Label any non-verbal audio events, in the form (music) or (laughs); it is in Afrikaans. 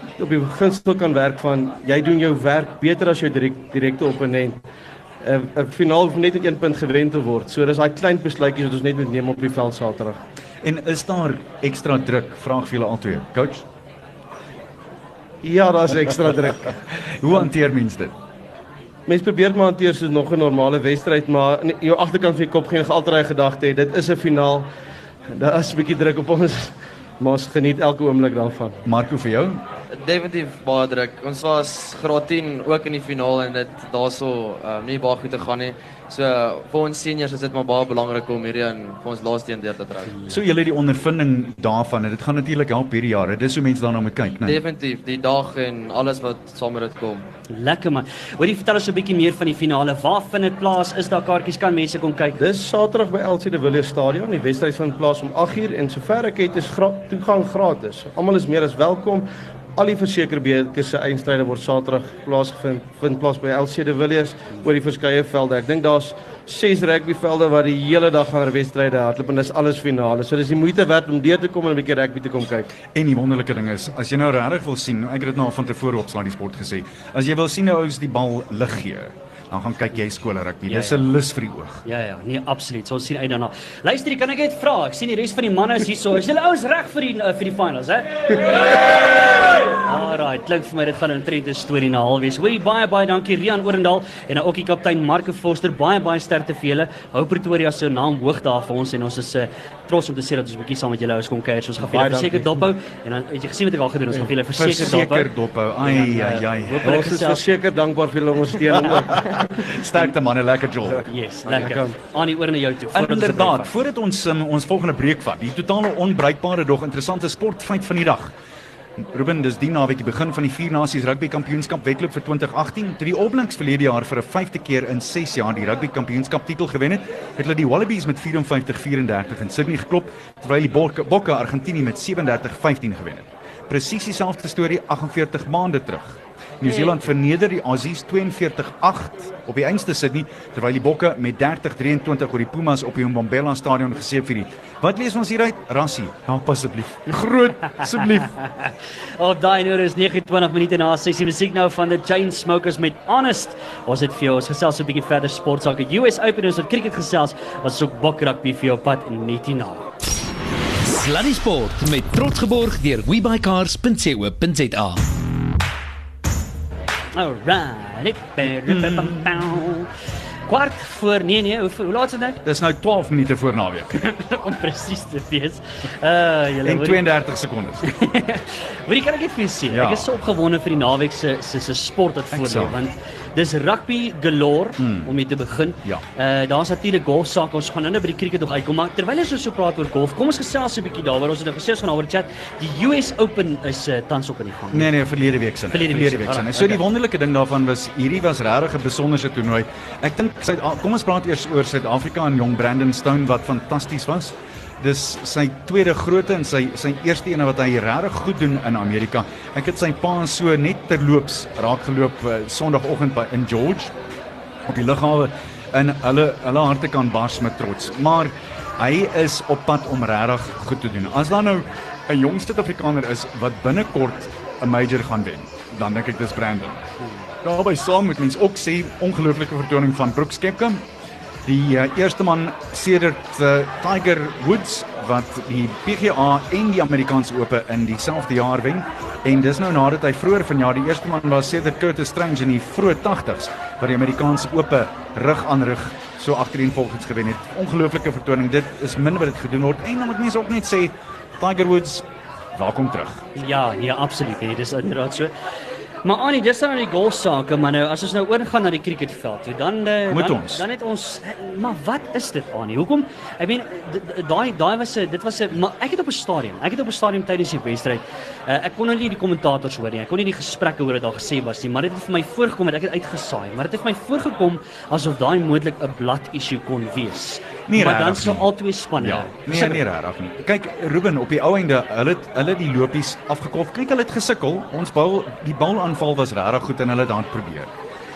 op die beginsel kan werk van jy doen jou werk beter as jou direk, direkte opponent. 'n 'n finaal hoef net met 1 punt gewen te word. So dis daai klein besluitjies wat ons net moet neem op die veld Saterdag. En is daar ekstra druk? Vraag vir julle albei. Coach, Ja, daar's ekstra druk. (laughs) hoe hanteer mens dit? Mense probeer maar hanteer soos nog 'n normale wedstryd, maar in jou agterkant van jou kop geen altyd daai gedagte hê dit is 'n finaal. Daar is 'n bietjie druk op ons, maar ons geniet elke oomblik daarvan. Marco vir jou? Definitief baie druk. Ons was graad 10 ook in die finaal en dit daarso um, nie baie goed te gaan nie. So vir ons seniors is dit maar baie belangrik om hierdie in vir ons laaste een deur te trek. So julle die ondervinding daarvan en dit gaan natuurlik help hierdie jare. Dis hoe mense daarna moet kyk, né? Nee? Definitief die dag en alles wat saam met dit kom. Lekker man. Hoorie vertel ons 'n bietjie meer van die finale. Waar vind dit plaas? Is daar kaartjies? Kan mense kom kyk? Dis Saterdag by LC de Villiers Stadion. Die wedstryd vind plaas om 8uur en sover ek weet is gra toegang gratis. Almal is meer as welkom. Al die versekerbeker se eindstryde word Saterdag plaasgevind vind plaas by LC de Villiers oor die verskeie velde. Ek dink daar's ses rugbyvelde waar die hele dag gaan wedstryde hardloop en dis alles finale. So dis die moeite werd om deur te kom en 'n bietjie rugby te kom kyk. En die wonderlike ding is, as jy nou regtig wil sien, ek het dit nou al van tevore op Slaa die sport gesê. As jy wil sien hoe ouens die bal lig gee, dan gaan kyk jy skool rugby. Ja, Dis ja. 'n lus vir die oog. Ja ja, nee absoluut. So ons sien uit daarna. Luister, kan ek net vra? Ek sien die res van die manne is hierso. Is julle ouens reg vir die uh, vir die finals, hè? Alraai, klink vir my dit van 'n trente storie na halwees. Hoorie baie baie dankie Rian Orendal en nou ook die kaptein Marco Forster. Baie baie sterkte vir julle. Hou Pretoria se naam hoog daar vir ons en ons is uh, trots om te sê dat ons 'n bietjie saam met julle ouens kon kuier. So ons gaan vir Baie julle verseker dophou en dan het jy gesien wat ek al gedoen het. Ons gaan vir julle verseker Verseker dophou. dophou. Ai ai ai. Ons is verseker dankbaar vir julle ondersteuning. (laughs) (laughs) Sterkte manne, lekker job. Yes, lekker. Lekker. Annie oor na jou toe. Inderdaad, voordat ons um, ons volgende breek vat, die totale onbruikbare dog interessante sportfeit van die dag. Ruben, dis die naweek die begin van die Vier Nasies Rugby Kampioenskap wedloop vir 2018. Toe die All Blacks verlede jaar vir 'n vyfde keer in 6 jaar die Rugby Kampioenskap titel gewen het, het hulle die Wallabies met 54-34 in Sydney geklop, terwyl die Bokke, Bokke Argentinië met 37-15 gewen het. Presies dieselfde storie 48 maande terug. Nieu-Seeland verneder die Aussies 42-8 op die einste Sydney terwyl die Bokke met 30-23 oor die Pumas op die Mbombela stadion geseëp het. Wat lees ons hieruit? Rassie, help asseblief. (laughs) Groot asseblief. (laughs) Op daai nou is 29 minute na 6 musiek nou van the Chainsmokers met Honest. Ons het vir jou ons gesels so 'n bietjie verder sportsake. US Open ons het cricket gesels, ons ook bok rugby vir jou pad net hierna. Sluddy Sport met trots geborg deur webycars.co.za. Alright. Kwart voor nee nee, hoe, hoe laat is dit nou? Dis nou 12 minute voor naweek (laughs) Om presies te wees. Uh julle hoor- 32 sekondes. (laughs) Hoorie kan ek net vir sê, Ja. ek is so opgewonde vir die naweek se se se sport wat voor lê self. want dis rugby galore mm. om mee te begin. Ja. Uh daar's natuurlik golf sake. Ons gaan nou by die cricket nog uitkom, maar terwyl ons so praat oor golf, kom ons gesels 'n bietjie daaroor. Ons het nou gesê ons gaan daaroor chat. Die US Open is uh, tans op in die gang. Nee nee, verlede week sin. Verlede week sin, week sin. alright, So die okay. wonderlike ding daarvan was hierdie was regtig 'n besonderse toernooi. Ek dink kom ons praat eers oor Suid-Afrika en jong Brandon Stone wat fantasties was. Dis sy tweede grootte en sy sy eerste een wat hy regtig goed doen in Amerika. Ek het sy pa so net terloops raak geloop uh, Sondagoggend by in George op die lughawe en hulle hulle harte kan bars met trots. Maar hy is op pad om regtig goed te doen. As daar nou 'n jong Suid-Afrikaner is wat binnekort 'n major gaan wen, dan dink ek dis Brandon. Daarby saam moet mens ook sê ongelooflike vertoning van Brooks Koepka. Die uh, eerste man sedert uh, Tiger Woods wat die PGA en die Amerikaanse Ope in dieselfde jaar wen en dis nou nadat hy vroeër vanjaar die eerste man was sedert Curtis Strange in die vroeë 80s wat die Amerikaanse Ope rug aan rug so agtereenvolgens gewen het. Ongelooflike vertoning. Dit is min wat dit gedoen word en dan moet mense ook net sê Tiger Woods welkom terug. Ja, ja, absoluut. Nee, dis inderdaad so. Maar Annie, dis dan die golf sake, maar nou as ons nou oorgaan na die cricketveld, toe dan uh, Moet dan, ons. dan het ons eh, maar wat is dit Annie? Hoekom? Ek meen d- d- daai daai was 'n dit was 'n maar ek het op 'n stadion. Ek het op 'n stadion tydens die wedstryd. Uh, ek kon nou nie die kommentators hoor nie. Ek kon nie die gesprekke hoor wat daar gesê was nie, maar dit het vir my voorgekom dat ek het uitgesaai, maar dit het vir my voorgekom asof daai moontlik 'n blad issue kon wees. Nee, maar dan regtig sou nie. albei spanne. Ja, nee nee regtig nie. Kyk Ruben op die ou einde, hulle het hulle die lopies afgekolf. Kyk hulle het gesukkel. Ons bal die balaanval was regtig goed en hulle het hard probeer.